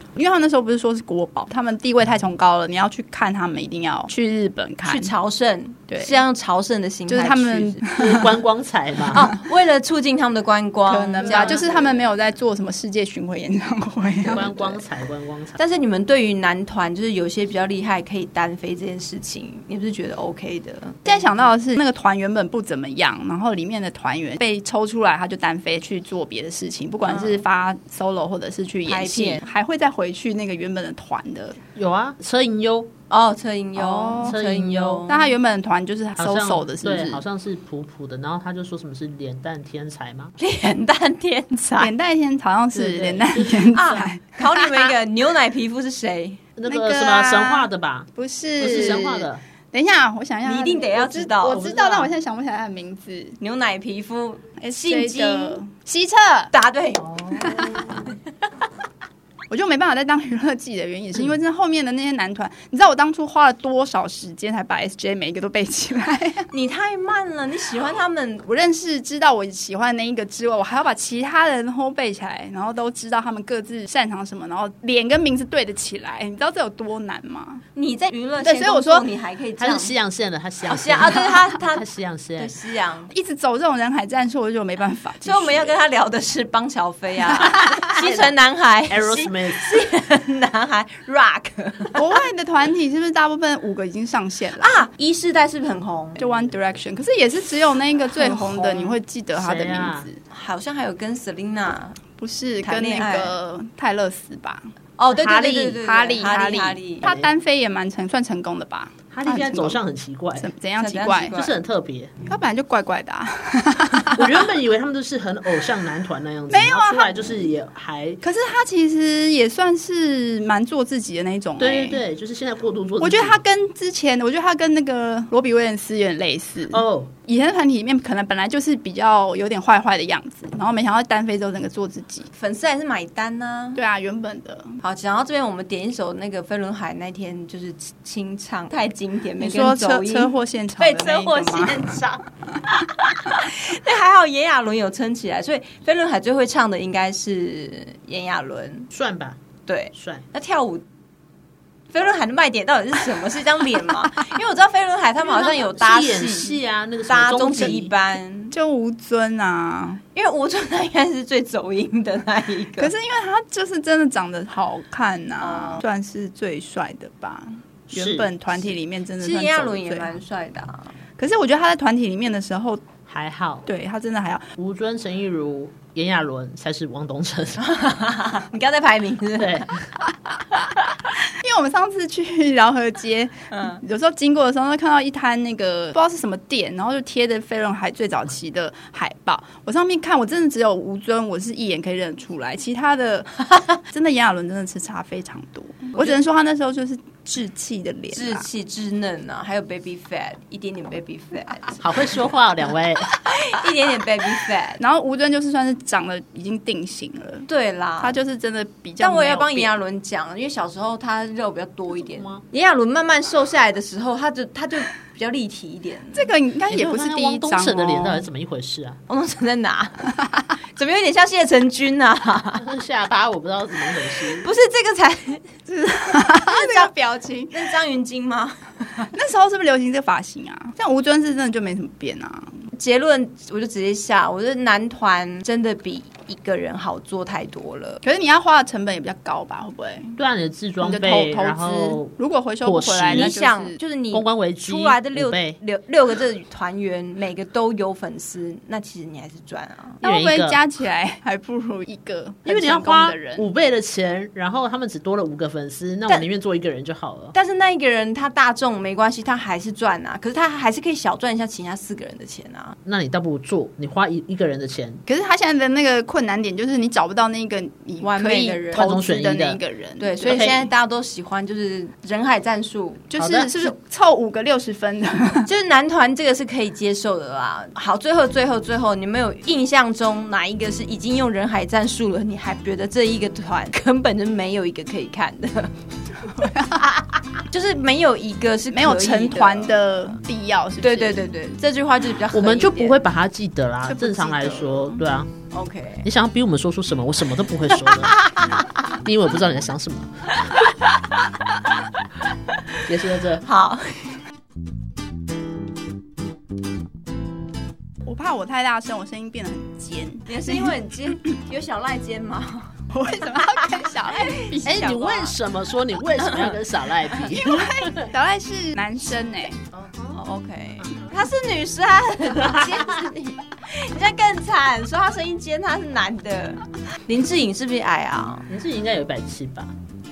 因为他们那时候不是说是国宝，他们地位太崇高了，你要去看他们，一定要去日本看去。朝圣，对是要用朝圣的心态就是他们去是就是观光彩嘛。哦，为了促进他们的观光，可能这吧，样啊就是他们没有在做什么世界巡回演唱会啊。观光彩，观光彩。但是你们对于男团，就是有些比较厉害可以单飞这件事情，你不是觉得 OK 的？现在想到的是，那个团原本不怎么样，然后里面的团员被抽出来，他就单飞去做别的事情，不管是发 solo 或者是去演拍戏，片还会再回去那个原本的团的。有啊，车银优哦，车银优哦，车银优，那他原本的团就是好 solo 像的，是不对，好是？像是普普的。然后他就说什么是脸蛋天才吗？脸蛋天才脸蛋天好像是对对脸蛋天 才啊，！考你们一个牛奶皮肤是谁？那那个个什么啊神话的吧？不不是是神话的，等一下，我想一下，你一定得要知道我我知知道道，但我现在想不起来他的名字。牛奶皮肤，姓金的西澈，答对。我就没办法再当娱乐记者的原因，也是因为真的后面的那些男团，你知道我当初花了多少时间才把 SJ 每一个都背起来？你太慢了，你喜欢他们我认识知道我喜欢那一个之外，我还要把其他人都背起来，然后都知道他们各自擅长什么，然后脸跟名字对得起来，你知道这有多难吗？你在娱乐对圈，所以我说你还可以这他样是，西洋线的，他西哦洋西洋啊，对他他 他西洋线对。西洋，一直走这种人海战术，我就觉得没办法。所以我们要跟他聊的是邦乔飞 啊，西城男 孩 Aerosmith 男孩 Rock 国外的团体是不是大部分五个已经上线 了？啊，一世代是不是很红？就 One Direction，可是也是只有那个最红的，很红你会记得他的谁名啊字，好像还有跟 Selina 不是谈跟恋那个泰勒斯吧？哦，对哈对利对对对，哈利哈利哈利，他单飞也蛮成算成功的吧？哈利现在走向很奇怪，怎怎样奇怎样怪奇？怪就是很特别。他本来就怪怪的、啊，我原本以为他们都是很偶像男团那样子，没有啊然后出来就是也还可是他其实也算是蛮做自己的那一种、对对欸。对，就是现在过度做自己。我觉得他跟之前，我觉得他跟那个罗比威廉斯有点类似。哦，以前的团体里面，可能本来就是比较有点坏坏的样子，然后没想到单飞之后整个做自己。粉丝还是买单呢。对啊，原本的好，讲到这边，我们点一首那个飞轮海那天就是清唱，太经典，每你个人说走车音。车祸现场被的那车一祸个吗现场， 那还好炎亚纶有撑起来，所以飞轮海最会唱的应该是炎亚纶。算吧，对，算。那跳舞，飞轮海的卖点到底是什么？是一张脸 吗？因为我知道飞轮海他们好像有搭是演戏啊，那个什么搭终终极一，班，就吴尊啊，因为吴尊他应该是最走音的那一个。啊可是因为他就是真的长得好看呐、哦算是最帅的吧。原本团体里面真的其算实炎亚走得纶也最好蛮帅的、啊，可是我觉得他在团体里面的时候，还好。对他真的还要吴尊、陈亦儒、炎亚纶才是汪东城。 你刚才排名是不是？对，因为我们上次去 饶河街，嗯，有时候经过的时候，会看到一摊那个不知道是什么店，然后就贴着飞轮海最早期的海报。我上面看，我真的只有吴尊，我是一眼可以认得出来，其他的真的炎亚纶真的是差非常多。我只能说他那时候就是稚气的脸稚啊，气、稚嫩啊，还有 baby fat，一点点 baby fat，好会 说话、哦，两位。一点点 baby fat。 然后吴尊就是算是长得已经定型了，对啦，他就是真的比较但没有变。我也要帮啊炎亚纶讲，因为小时候他肉比较多一点真的吗。炎亚纶慢慢瘦下来的时候，他就他就比较立体一点。这个应该也你不有是没有第发一张现汪东城的脸到 底哦是。怎么一回事啊？王东城在 哪？怎么有点像谢承君啊？ 下巴我不知道怎么一回事。不是这个才，这个表情，那是张云京吗？ 那时候是不是流行这个发型啊？像吴尊是真的就没什么变啊。结论我就直接下，我觉得男团真的比一个人好做太多了。可是你要花的成本也比较高吧？会不会？对啊，你的自装你的费，投然投后资，如果回收不回来，伙食那你就是想，哎就是你公关危机出来的六五倍六六个这团员，每个都有粉丝，那其实你还是赚啊。那会不一人会一个加起来还不如一个因为你要很成功花的人？五倍的钱，然后他们只多了五个粉丝，那我但宁愿做一个人就好了。但是那一个人他大众没关系，他还是赚啊。可是他还是可以小赚一下其他四个人的钱啊。那你倒不如做，你花一一个人的钱，可是他现在的那个困难点就是你找不到那个你完可美以的人投资的万中选一的那一个人，对，所以 OK 现在大家都喜欢就是人海战术，就好是的是不是凑五个六十分的？就是男团这个是可以接受的啦。好，最后最后最后，你们有印象中哪一个是已经用人海战术了，你还觉得这一个团根本就没有一个可以看的？ 就是没有一个是可以没有成团的必要，是不对是？对对对，这句话就是比较合理我一点们就不会把它记得啦就。不正常来记得说，对啊， OK。 你想要逼我们说出什么，我什么都不会说的， 因为我不知道你在想什么。 结束在这。好，我怕我太大声，我声音变得很尖。你的声 音会很尖，有小赖尖吗？我为什么要跟小赖比？哎、你为什么说你为什么要跟小赖比？小赖是男生哎、 o k 他是女生，尖是你，你现在更惨，说他声音尖，他是男的。林志颖是不是矮啊？林志颖应该有一百七吧？